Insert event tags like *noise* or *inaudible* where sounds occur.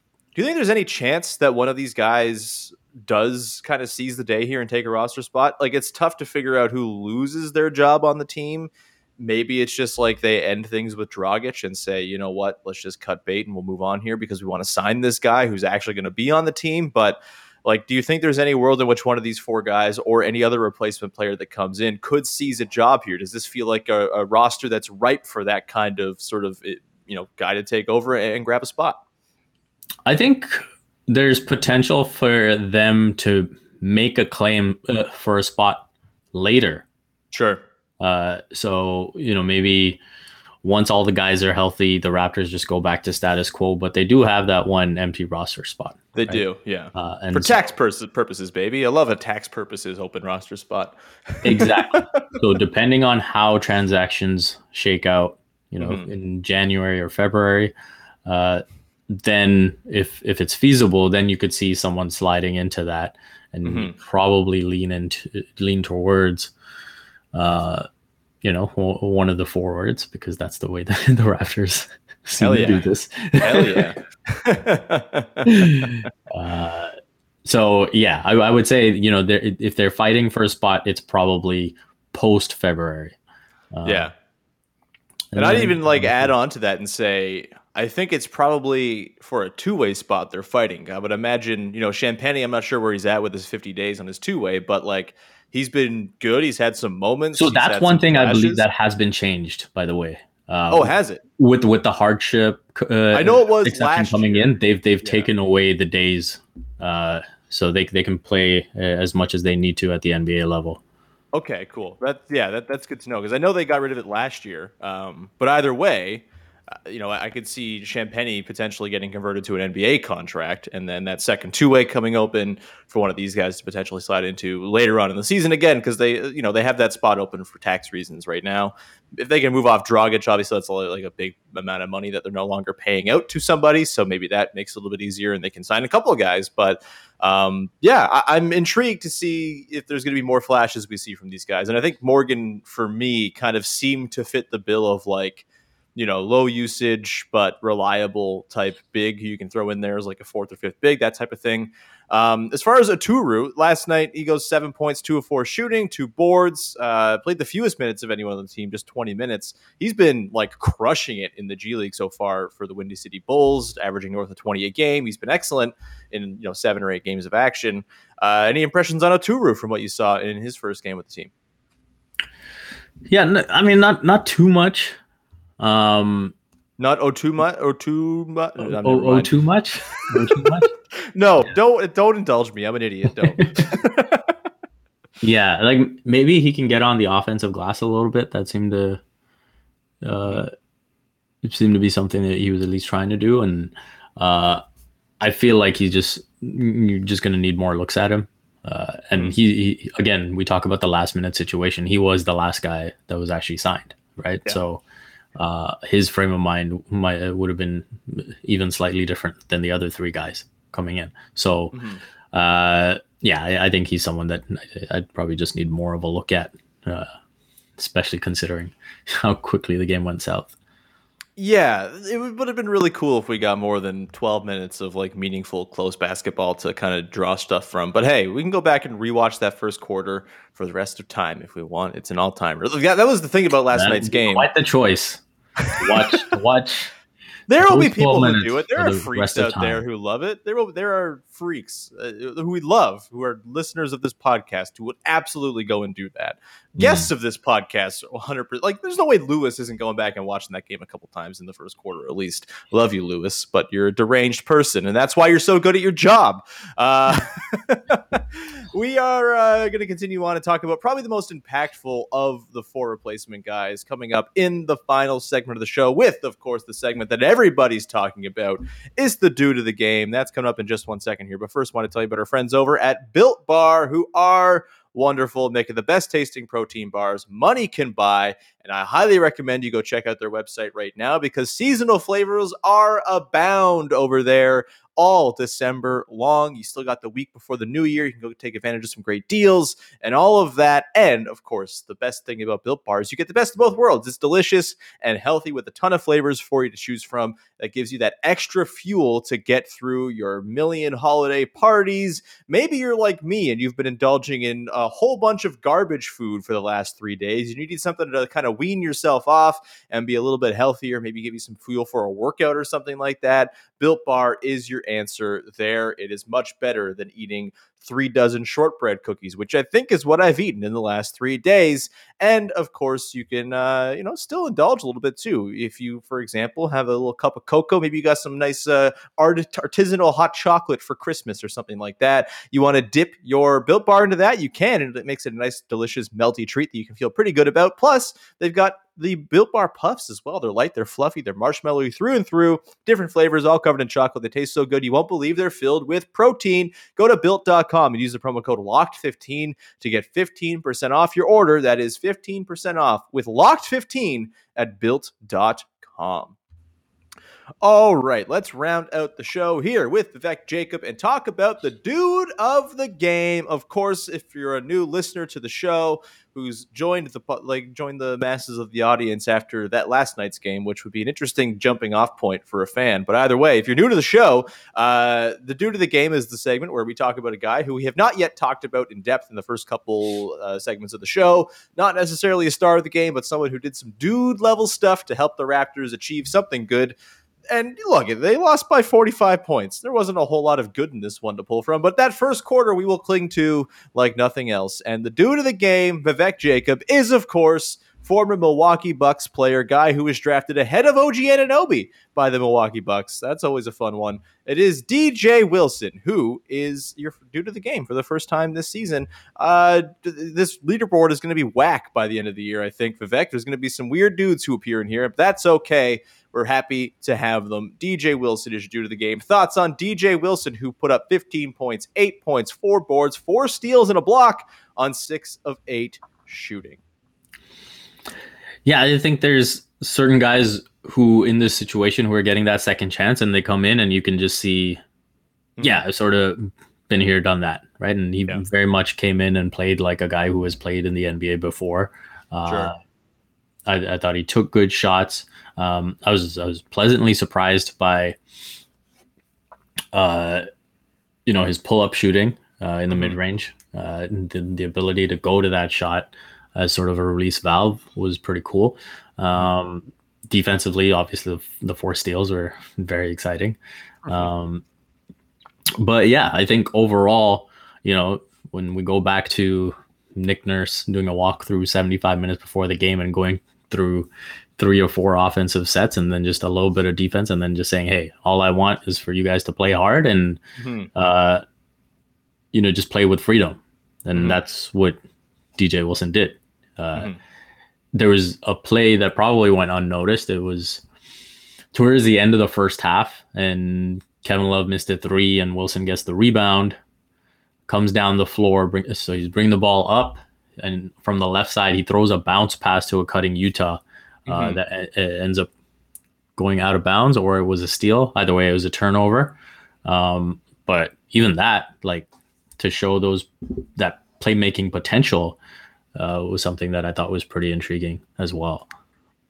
do you think there's any chance that one of these guys does kind of seize the day here and take a roster spot. Like it's tough to figure out who loses their job on the team. Maybe it's just like they end things with Dragic and say, you know what, let's just cut bait and we'll move on here because we want to sign this guy who's actually going to be on the team. But like, do you think there's any world in which one of these four guys or any other replacement player that comes in could seize a job here? Does this feel like a, a roster that's ripe for that kind of sort of eh, you know guy to take over and grab a spot? I think there's potential for them to make a claim uh, for a spot later. Sure. Uh, so you know maybe once all the guys are healthy, the Raptors just go back to status quo. But they do have that one empty roster spot. They right? do, yeah. Uh, and for tax purposes, baby. I love a tax purposes open roster spot. *laughs* exactly. So depending on how transactions shake out, you know, Mhm. in January or February, uh, then if if it's feasible, then you could see someone sliding into that and Mhm. probably lean into lean towards, uh, you know, one of the forwards because that's the way *laughs* that the Raptors *laughs* seem Hell to do this. Hell yeah. *laughs* uh, so yeah, I, I would say you know they're, if they're fighting for a spot, it's probably post February. Uh, yeah. And I'd then- even like add on to that and say, I think it's probably for a two way spot they're fighting. I would imagine, you know, Champagnie, I'm not sure where he's at with his 50 days on his two way, but like he's been good. He's had some moments. So that's one thing I believe that has been changed, by the way. Uh, Oh, has it? with with the hardship. Uh, I know it was last coming year. in. They've they've Yeah. taken away the days, uh, so they they can play uh, as much as they need to at the NBA level. Okay, cool. That yeah, that, that's good to know because I know they got rid of it last year. Um, but either way, you know, I, could see Champagnie potentially getting converted to an NBA contract, and then that second two way coming open for one of these guys to potentially slide into later on in the season again because they, you know, they have that spot open for tax reasons right now. If they can move off Dragic, obviously that's like a big amount of money that they're no longer paying out to somebody, so maybe that makes it a little bit easier, and they can sign a couple of guys, but um, yeah, I, I'm intrigued to see if there's going to be more flashes we see from these guys. And I think Morgan, for me, kind of seemed to fit the bill of like, you know, low usage but reliable type big who you can throw in there as like a fourth or fifth big, that type of thing. Um, as far as Oturu, last night he goes seven points, two of four shooting, two boards, uh, played the fewest minutes of anyone on the team, just 20 minutes. He's been like crushing it in the G League so far for the Windy City Bulls, averaging north of 20 a game. He's been excellent in you know seven or eight games of action. Uh, any impressions on Oturu from what you saw in his first game with the team? Yeah, I mean not not too much. Um, Not O2 much. O2 much. oh, oh, too much. Oh, too much. No, don't don't indulge me. I'm an idiot. Don't. *laughs* Yeah, like maybe he can get on the offensive glass a little bit. That seemed to uh it seemed to be something that he was at least trying to do and uh I feel like he's just you're just going to need more looks at him. Uh and he, he again, we talk about the last minute situation. He was the last guy that was actually signed, right? Yeah. So uh his frame of mind might uh, would have been even slightly different than the other three guys coming in. So Mhm. uh, yeah, I, I think he's someone that I'd probably just need more of a look at, uh, especially considering *laughs* how quickly the game went south. Yeah, it would have been really cool if we got more than 12 minutes of like meaningful close basketball to kind of draw stuff from. But hey, we can go back and rewatch that first quarter for the rest of time if we want. It's an all timer. Yeah, that was the thing about last That- night's game. Quite the choice. Watch, *laughs* watch. There will be people who do it. There are the freaks out there who love it. There will, there are freaks uh, who we love, who are listeners of this podcast, who would absolutely go and do that. Mm. Guests of this podcast, 100. percent Like, there's no way Lewis isn't going back and watching that game a couple times in the first quarter, at least. Love you, Lewis, but you're a deranged person, and that's why you're so good at your job. Uh, *laughs* we are uh, going to continue on and talk about probably the most impactful of the four replacement guys coming up in the final segment of the show with, of course, the segment that everybody's talking about is the dude of the game. That's coming up in just one second here. But first, I want to tell you about our friends over at Built Bar, who are wonderful, making the best tasting protein bars money can buy. And I highly recommend you go check out their website right now because seasonal flavors are abound over there all December long. You still got the week before the new year. You can go take advantage of some great deals and all of that. And of course, the best thing about Built Bars, you get the best of both worlds. It's delicious and healthy with a ton of flavors for you to choose from that gives you that extra fuel to get through your million holiday parties. Maybe you're like me and you've been indulging in a whole bunch of garbage food for the last three days. and You need something to kind of wean yourself off and be a little bit healthier, maybe give you some fuel for a workout or something like that. Built Bar is your answer there. It is much better than eating three dozen shortbread cookies, which I think is what I've eaten in the last three days. And of course, you can, uh, you know, still indulge a little bit too. If you, for example, have a little cup of cocoa, maybe you got some nice uh, art- artisanal hot chocolate for Christmas or something like that. You want to dip your Built Bar into that, you can, and it makes it a nice, delicious, melty treat that you can feel pretty good about. Plus, they've got the Built Bar Puffs as well. They're light, they're fluffy, they're marshmallowy through and through. Different flavors, all covered in chocolate. They taste so good, you won't believe they're filled with protein. Go to built.com and use the promo code LOCKED15 to get 15% off your order. That is 15% off with LOCKED15 at built.com. All right, let's round out the show here with Vivek Jacob and talk about the dude of the game. Of course, if you're a new listener to the show who's joined the like joined the masses of the audience after that last night's game, which would be an interesting jumping off point for a fan. But either way, if you're new to the show, uh, the dude of the game is the segment where we talk about a guy who we have not yet talked about in depth in the first couple uh, segments of the show. Not necessarily a star of the game, but someone who did some dude level stuff to help the Raptors achieve something good and look, they lost by 45 points. There wasn't a whole lot of good in this one to pull from, but that first quarter we will cling to like nothing else. And the dude of the game, Vivek Jacob, is of course former Milwaukee Bucks player, guy who was drafted ahead of OG Anunoby by the Milwaukee Bucks. That's always a fun one. It is DJ Wilson, who is your dude of the game for the first time this season. Uh, this leaderboard is going to be whack by the end of the year, I think. Vivek, there's going to be some weird dudes who appear in here. But that's okay. We're happy to have them. DJ Wilson is dude of the game. Thoughts on DJ Wilson, who put up 15 points, eight points, four boards, four steals, and a block on six of eight shooting. Yeah, I think there's certain guys who in this situation who are getting that second chance and they come in and you can just see, mm-hmm. yeah, I've sort of been here, done that, right? And he yeah. very much came in and played like a guy who has played in the NBA before. Uh, sure. I, I, thought he took good shots. Um, I was I was pleasantly surprised by, uh, you know, his pull up shooting uh, in the mm-hmm. mid range, uh, the, the ability to go to that shot as sort of a release valve was pretty cool. Um, defensively, obviously, the, the, four steals were *laughs* very exciting. Um, but yeah, I think overall, you know, when we go back to Nick Nurse doing a walkthrough 75 minutes before the game and going through three or four offensive sets and then just a little bit of defense and then just saying, hey, all I want is for you guys to play hard and, mm-hmm. uh, you know, just play with freedom. And mm-hmm. that's what DJ Wilson did. Uh, mm-hmm. There was a play that probably went unnoticed. It was towards the end of the first half, and Kevin Love missed a three, and Wilson gets the rebound, comes down the floor. Bring, so he's bringing the ball up, and from the left side, he throws a bounce pass to a cutting Yuta uh, mm-hmm. that ends up going out of bounds, or it was a steal. Either way, it was a turnover. Um, but even that, like to show those that playmaking potential, uh, was something that I thought was pretty intriguing as well.